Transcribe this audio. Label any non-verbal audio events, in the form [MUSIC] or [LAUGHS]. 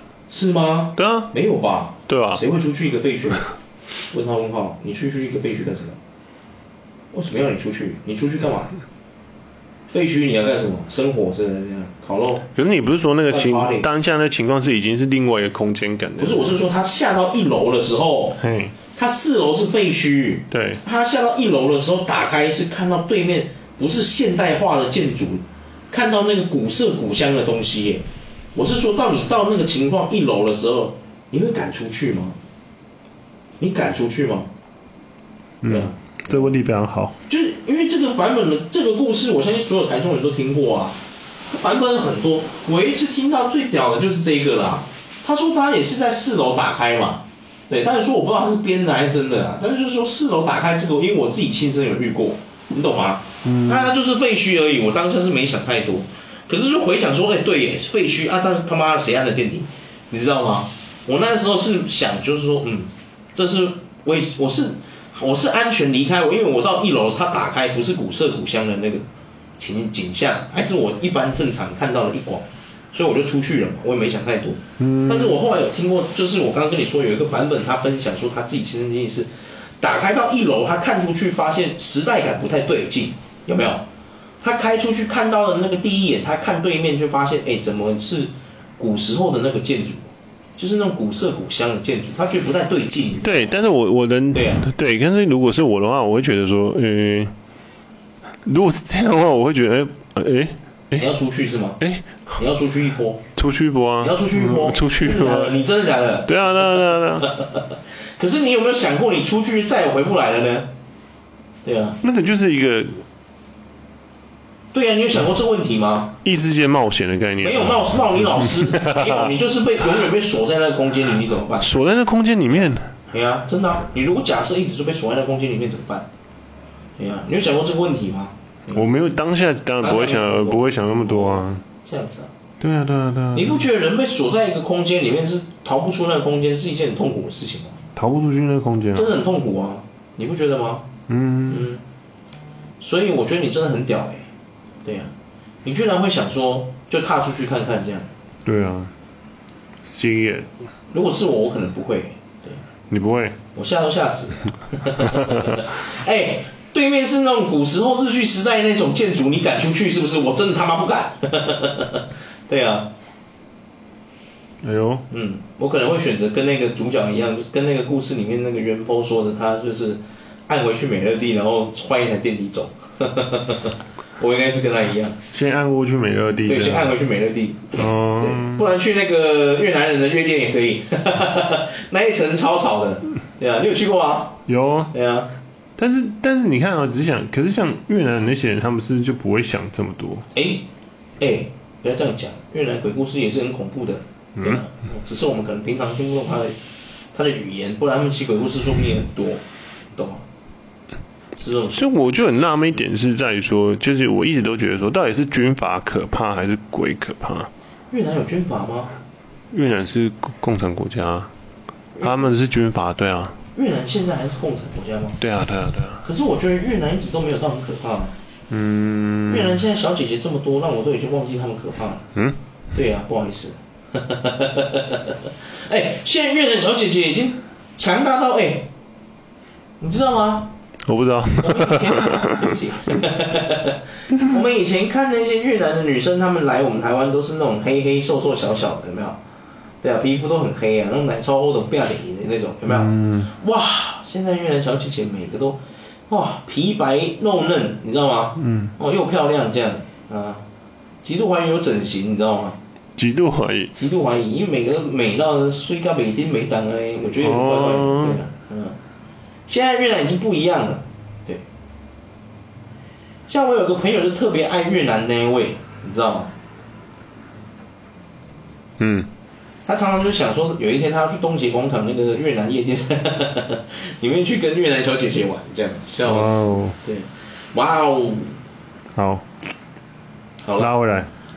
是吗？对啊没有吧？对吧谁会出去一个废墟？ [LAUGHS] 问号问号，你出去一个废墟干什么？为什么要你出去？你出去干嘛？废墟你要干什么？生火是不是这样？烤肉？可是你不是说那个情办 party 当下那情况是已经是另外一个空间感的？不是，我是说他下到一楼的时候嘿，他四楼是废墟，对他下到一楼的时候打开是看到对面不是现代化的建筑，看到那个古色古香的东西耶。我是说到你到那个情况一楼的时候，你会敢出去吗？你敢出去吗？对啊嗯，这问题非常好。就是因为这个版本的这个故事，我相信所有台中人都听过啊，版本很多。我一直听到最屌的就是这个啦。他说他也是在四楼打开嘛，对，但是说我不知道是编的还是真的啊，但是就是说四楼打开这个，因为我自己亲身有遇过，你懂吗？嗯那它啊就是废墟而已，我当下是没想太多，可是就回想说，哎、对耶，废墟啊，但他妈的谁按的电梯，你知道吗？我那时候是想，就是说，嗯，这是我也我是我是安全离开，我因为我到一楼，它打开不是古色古香的那个情景象，还是我一般正常看到的一广，所以我就出去了嘛，我也没想太多。嗯但是我后来有听过，就是我刚刚跟你说有一个版本，他分享说他自己亲身经历是，打开到一楼，他看出去发现时代感不太对劲，有没有？他开出去看到的那个第一眼，他看对面就发现，哎，怎么是古时候的那个建筑，就是那种古色古香的建筑，他觉得不太对劲。对，但是我我能对啊对，但是如果是我的话，我会觉得说，呃，如果是这样的话，我会觉得，哎、诶哎你要出去是吗？哎你要出去一波。出去不啊？你要出去一波，嗯出去真不的假的啊？你真的假的？对啊，对啊，对啊，对啊 [LAUGHS] 可是你有没有想过，你出去再也回不来了呢？对啊，那个就是一个对啊，你有想过这问题吗？异世界冒险的概念啊、没有冒冒你 [LAUGHS] 老师，没有，你就是被永远被锁在那个空间里，你怎么办？锁在那空间里面，对啊，真的啊、你如果假设一直就被锁在那个空间里面怎么办？对啊，你有想过这个问题吗？哎我没有当下当然不会想不会想那么多啊。这样子啊，对啊，对啊，对啊。你不觉得人被锁在一个空间里面是逃不出那个空间是一件很痛苦的事情吗？逃不出去那个空间、啊？真的很痛苦啊，你不觉得吗？嗯嗯，所以我觉得你真的很屌哎、对呀、你居然会想说就踏出去看看这样，对啊。经验，如果是我，我可能不会，对，啊你不会？我吓都吓死了， [LAUGHS] 哎、对面是那种古时候日据时代那种建筑，你敢出去是不是？我真的他妈不敢， [LAUGHS] 对啊，哎呦，嗯，我可能会选择跟那个主角一样，就是跟那个故事里面那个元坡说的，他就是按回去美乐蒂，然后换一台电梯走， [LAUGHS] 我应该是跟他一样。先按过去美乐蒂。对，这先样按回去美乐蒂。啊哦对，不然去那个越南人的夜店也可以， [LAUGHS] 那一层超吵的。对啊，你有去过啊？有啊对啊，但是但是你看啊、只是想，可是像越南那些人，他们是不是就不会想这么多？哎哎，嗯不要这样讲，越南鬼故事也是很恐怖的。对啊，只是我们可能平常听不懂它的他的语言，不然他们写鬼故事说不定也很多，懂吗？是这种所以我就很纳闷一点是在于说，就是我一直都觉得说，到底是军阀可怕还是鬼可怕？越南有军阀吗？越南是共共产国家啊，他们是军阀，对啊，越南现在还是共产国家吗？对啊，对啊，对啊。可是我觉得越南一直都没有到很可怕啊。嗯。越南现在小姐姐这么多，让我都已经忘记她们可怕了。嗯。对呀、不好意思。 [LAUGHS] 哎，现在越南小姐姐已经强大到哎，你知道吗？我不知 [LAUGHS] 道。我们以前对不起 [LAUGHS] 我们以前看那些越南的女生，她们来我们台湾都是那种黑黑瘦瘦小小的，有没有？对啊，皮肤都很黑啊，那种奶超厚的不要脸的那种，有没有？嗯哇，现在越南小姐姐每个都哇皮白肉嫩，你知道吗？嗯哦，又漂亮这样啊，极度还原有整形，你知道吗？极度怀疑。极度怀疑，因为每个美到睡到每丁每当哎，我觉得有点怪怪的，哦对啊，嗯，现在越南已经不一样了，对。像我有个朋友就特别爱越南那一位，你知道吗？嗯。他常常就想说，有一天他要去东杰广场那个越南夜店哦里面去跟越南小姐姐玩，这样笑死。哇哦对，哇哦，好。好了，拉回来。